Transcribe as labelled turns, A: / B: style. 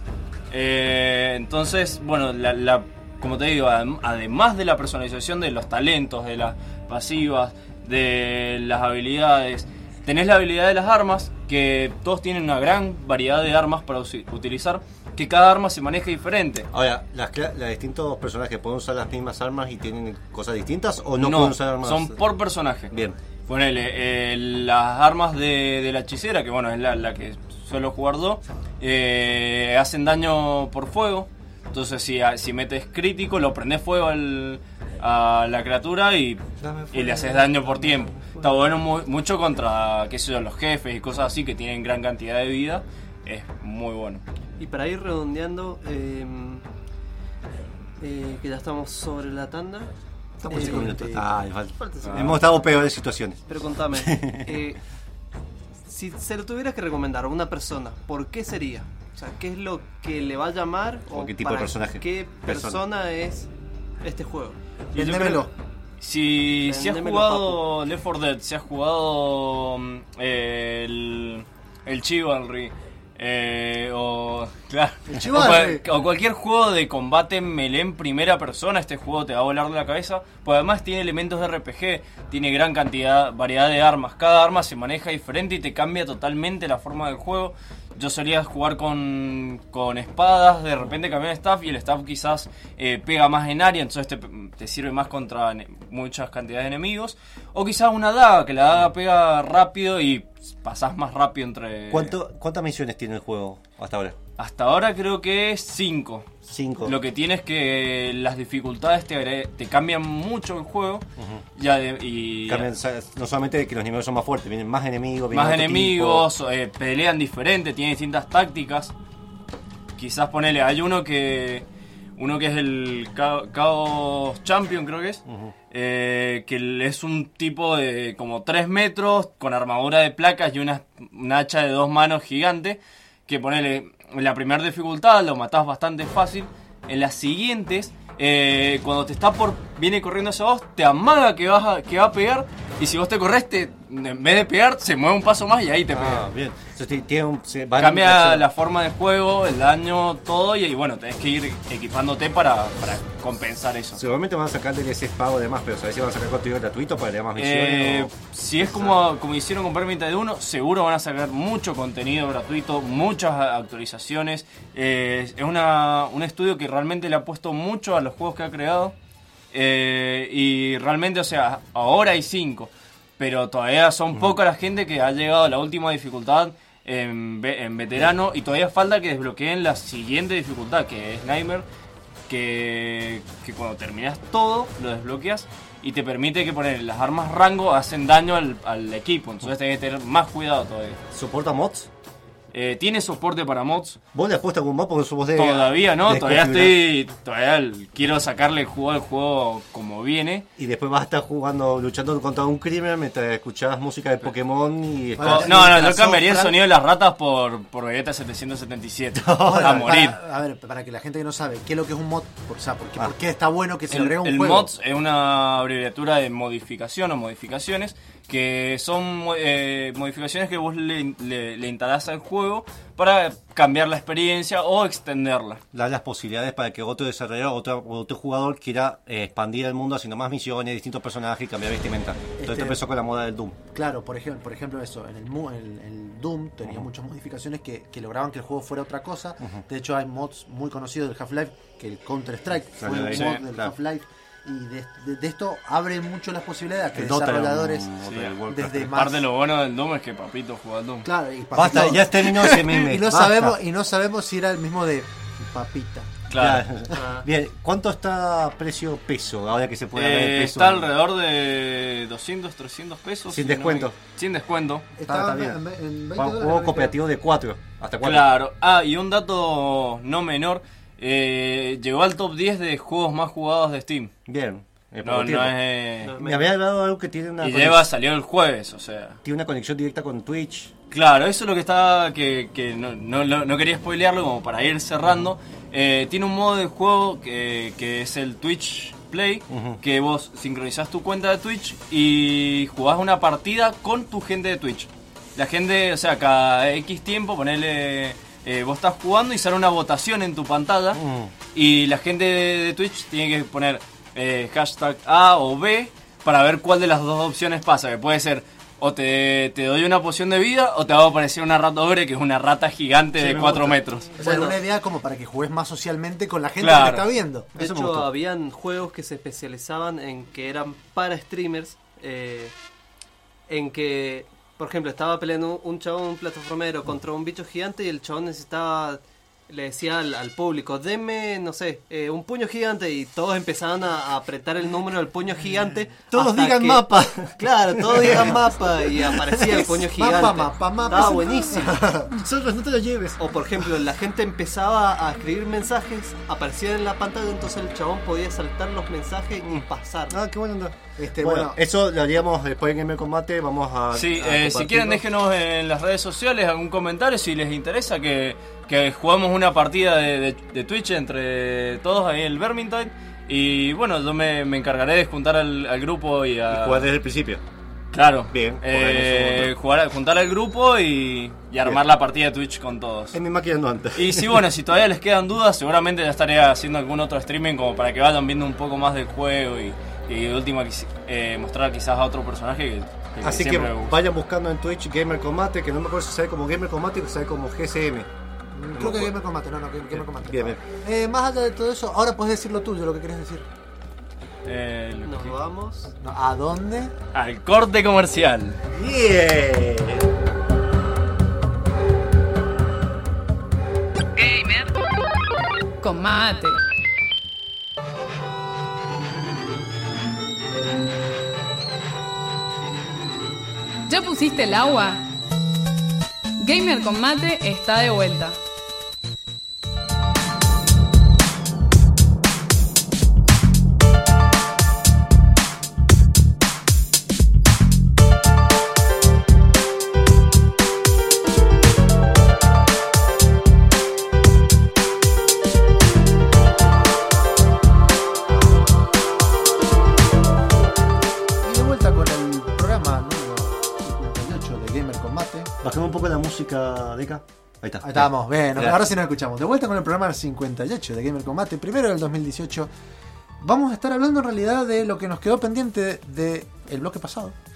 A: Eh, entonces, bueno, como te digo, adem- además de la personalización de los talentos, de las pasivas, de las habilidades, tenés la habilidad de las armas, que todos tienen una gran variedad de armas para utilizar, que cada arma se maneja diferente.
B: Ahora, ¿las, las distintos personajes pueden usar las mismas armas y tienen cosas distintas o no, pueden usar armas?
A: son por personaje.
B: Bien.
A: Ponele, eh, las armas de, de la hechicera, que bueno, es la, la que suelo jugar yo, eh, hacen daño por fuego. Entonces, si, si metes crítico, lo prendes fuego al- a la criatura y, y le haces daño por tiempo. Está bueno mu- mucho contra, qué sé yo, los jefes y cosas así que tienen gran cantidad de vida. Es muy bueno.
C: Y para ir redondeando, eh, eh, que ya estamos sobre la tanda.
B: Estamos en
C: eh,
B: minutos.
C: eh,
B: falta. Hemos estado peores situaciones.
C: Pero contame, eh, si se lo tuvieras que recomendar a una persona, ¿por qué sería? O sea, ¿qué es lo que le va a llamar
B: ¿O qué tipo de personaje?
C: ¿Qué
B: Persona.
C: persona es este juego?
D: Vendémelo.
A: Si, si has jugado Left 4 Dead, si has jugado mm, el, el Chivalry, eh, o, claro, o,
D: Chivalry.
A: o cualquier juego de combate melee en primera persona, este juego te va a volar de la cabeza. Pues además tiene elementos de RPG, tiene gran cantidad, variedad de armas. Cada arma se maneja diferente y te cambia totalmente la forma del juego. Yo solía jugar con, con espadas, de repente cambié el staff y el staff quizás eh, pega más en área, entonces te, te sirve más contra muchas cantidades de enemigos. O quizás una daga, que la daga pega rápido y pasás más rápido entre...
B: ¿Cuánto, ¿Cuántas misiones tiene el juego hasta ahora?
A: Hasta ahora creo que es 5.
B: 5.
A: Lo que tiene es que las dificultades te, te cambian mucho el juego. ya de- y
B: Cambian, no solamente que los niveles son más fuertes, vienen más enemigos, vienen
A: más enemigos, eh, pelean diferente, tienen distintas tácticas. Quizás ponele, hay uno que uno que es el Chaos Champion, creo que es. eh, que es un tipo de como 3 metros, con armadura de placas y una, una hacha de dos manos gigante. Que ponele, en la primera dificultad lo matás bastante fácil. En las siguientes, eh, cuando te está por. viene corriendo hacia vos, te amaga que, vas que va a pegar. Y si vos te corres, te- en vez de pegar, se mueve un paso más y ahí te
B: tipo.
A: pega.
B: Ah, bien. Entonces, ti- tiene un- se van-
A: Cambia la forma de juego, el daño, todo, y, y bueno, tenés que ir equipándote para, para compensar eso.
B: Seguramente van a sacar DLCs pago además, pero ¿sabes si van a sacar contenido gratuito para tener más misiones?
A: Eh,
B: o-
A: si es como, como hicieron con Permita de uno, seguro van a sacar mucho contenido gratuito, muchas actualizaciones. Eh, es una, un estudio que realmente le ha puesto mucho a los juegos que ha creado. Eh, y realmente, o sea, ahora hay cinco, pero todavía son poca la gente que ha llegado a la última dificultad en, ve- en veterano y todavía falta que desbloqueen la siguiente dificultad, que es Nightmare, que, que cuando terminas todo, lo desbloqueas y te permite que poner las armas rango hacen daño al, al equipo, entonces tenés que tener más cuidado todavía.
B: ¿Soporta mods?
A: Eh, tiene soporte para mods.
B: ¿Vos le puesto algún mod porque sos vos de.
A: Todavía no,
B: de
A: todavía estoy. Todavía el- quiero sacarle el juego al juego como viene.
B: Y después vas a estar jugando, luchando contra un crimen mientras escuchabas música de Pokémon y.
A: No, no, yo cambiaría el sonido de las ratas por, por Vegeta 777. a morir.
D: Para, a ver, para que la gente que no sabe, ¿qué es lo que es un mod? Por, o sea, ¿por qué, por qué está bueno que se
A: El,
D: agrega un
A: el
D: juego?
A: mods es una abreviatura de modificación o modificaciones que son mo- eh, modificaciones que vos le, le, le instalás al juego para cambiar la experiencia o extenderla.
B: Da las posibilidades para que otro desarrollador, otro, otro jugador quiera eh, expandir el mundo haciendo más misiones, distintos personajes y cambiar vestimenta. Todo
D: Este-
B: esto empezó con la moda del Doom.
D: Claro, por ejemplo, por ejemplo eso, en el, el, el Doom tenía muchas modificaciones que, que lograban que el juego fuera otra cosa.
B: Ujú.
D: De hecho hay mods muy conocidos del Half-Life, que el Counter-Strike fue un mod
B: sí,
D: del
B: claro.
D: Half-Life. Y de, de- de esto abre mucho las posibilidades que desarrolladores desde más...
A: Parte de lo bueno del Doom es que Papito juega al Doom.
D: Claro, y
B: Basta,
D: Papito-
B: ya terminó ese meme.
D: y, no
B: basta.
D: sabemos, y no sabemos si era el mismo de Papita.
A: Claro.
C: Ah.
B: Bien, ¿cuánto está precio peso ahora que se puede ver el
A: Eh,
B: peso?
A: está alrededor de 200, 300 pesos.
B: Sin
A: no
B: descuento.
A: sin descuento.
D: Estaba
B: está
D: en,
B: bien.
D: en- en 20
B: Para un
D: dólares,
B: juego cooperativo de 4. Hasta 4.
A: Claro. Ah, y un dato no menor. Eh, llegó al top 10 de juegos más jugados de Steam.
B: Bien. eh,
A: No, es... eh,
C: No,
B: Me había hablado de algo que tiene una,
A: y lleva, salió el jueves, o sea...
B: tiene una conexión directa con Twitch.
A: Claro, eso es lo que está. que, que no, no, quería spoilearlo como para ir cerrando. Eh, tiene un modo de juego que, que es el Twitch Play, que vos sincronizás tu cuenta de Twitch y jugás una partida con tu gente de Twitch. La gente, o sea, cada X tiempo, ponele. Eh, vos estás jugando y sale una votación en tu pantalla.
B: Mm.
A: Y la gente de, de Twitch tiene que poner eh, hashtag A o B para ver cuál de las dos opciones pasa. Que puede ser o te, te doy una poción de vida o te va a aparecer una ratobre que es una rata gigante
D: Sí,
A: de
D: me
A: 4
D: gusta.
A: metros.
D: O sea, una idea como para que juegues más socialmente con la gente
A: Claro.
D: que te está viendo.
C: De
D: Eso
C: hecho, habían juegos que se especializaban en que eran para streamers. eh, en que, por ejemplo, estaba peleando un chabón, un plataformero, contra un bicho gigante y el chabón necesitaba. Le decía al, al público, deme, no sé, eh, un puño gigante y todos empezaban a, a apretar el número del puño gigante.
D: Todos digan
C: que-
D: mapa.
C: Claro, todos digan mapa y aparecía el puño gigante.
D: Mapa, mapa, mapa.
C: Estaba buenísimo.
D: Nosotros no te lo lleves.
C: O por ejemplo, la gente empezaba a escribir mensajes, aparecían en la pantalla, entonces el chabón podía saltar los mensajes y pasar.
D: Ah, qué buena onda. Este,
B: bueno,
D: bueno,
B: eso lo haríamos después en Gamer Combate. Vamos a.
A: Sí,
B: a
A: eh, si quieren déjenos en las redes sociales algún comentario si les interesa que, que jugamos una partida de, de- de Twitch entre todos ahí en el Vermintide. Y bueno, yo me, me encargaré de juntar al, al grupo y a...
B: Jugar desde el principio.
A: Claro.
B: Bien,
A: Eh, jugar, juntar al grupo y, y armar la partida de Twitch con todos.
B: En mi máquina no antes.
A: Y si bueno, si todavía les quedan dudas, seguramente ya estaré haciendo algún otro streaming como para que vayan viendo un poco más del juego y, y de última eh, mostrar quizás a otro personaje que,
B: Así que vayan buscando en Twitch Gamer Combate, que no me acuerdo si sabe como Gamer Combate o si sabe como GCM.
D: Creo que Gamer Combate, no, no, Gamer Combate.
B: Bien, bien.
D: Eh, más allá de todo eso, ahora puedes decir lo tuyo, lo que querés decir.
A: Eh, lo
C: Nos
A: que-
C: vamos.
D: No, ¿A dónde?
A: al corte comercial.
B: Bien.
E: Con mate. ¿Ya pusiste el agua? Gamer con mate está de vuelta.
D: De.
B: Ahí está.
D: Ahí estamos, bien, ahora sí nos escuchamos. De vuelta con el programa 58 de Gamer Combate, primero del 2018. Vamos a estar hablando en realidad de lo que nos quedó pendiente del el bloque pasado.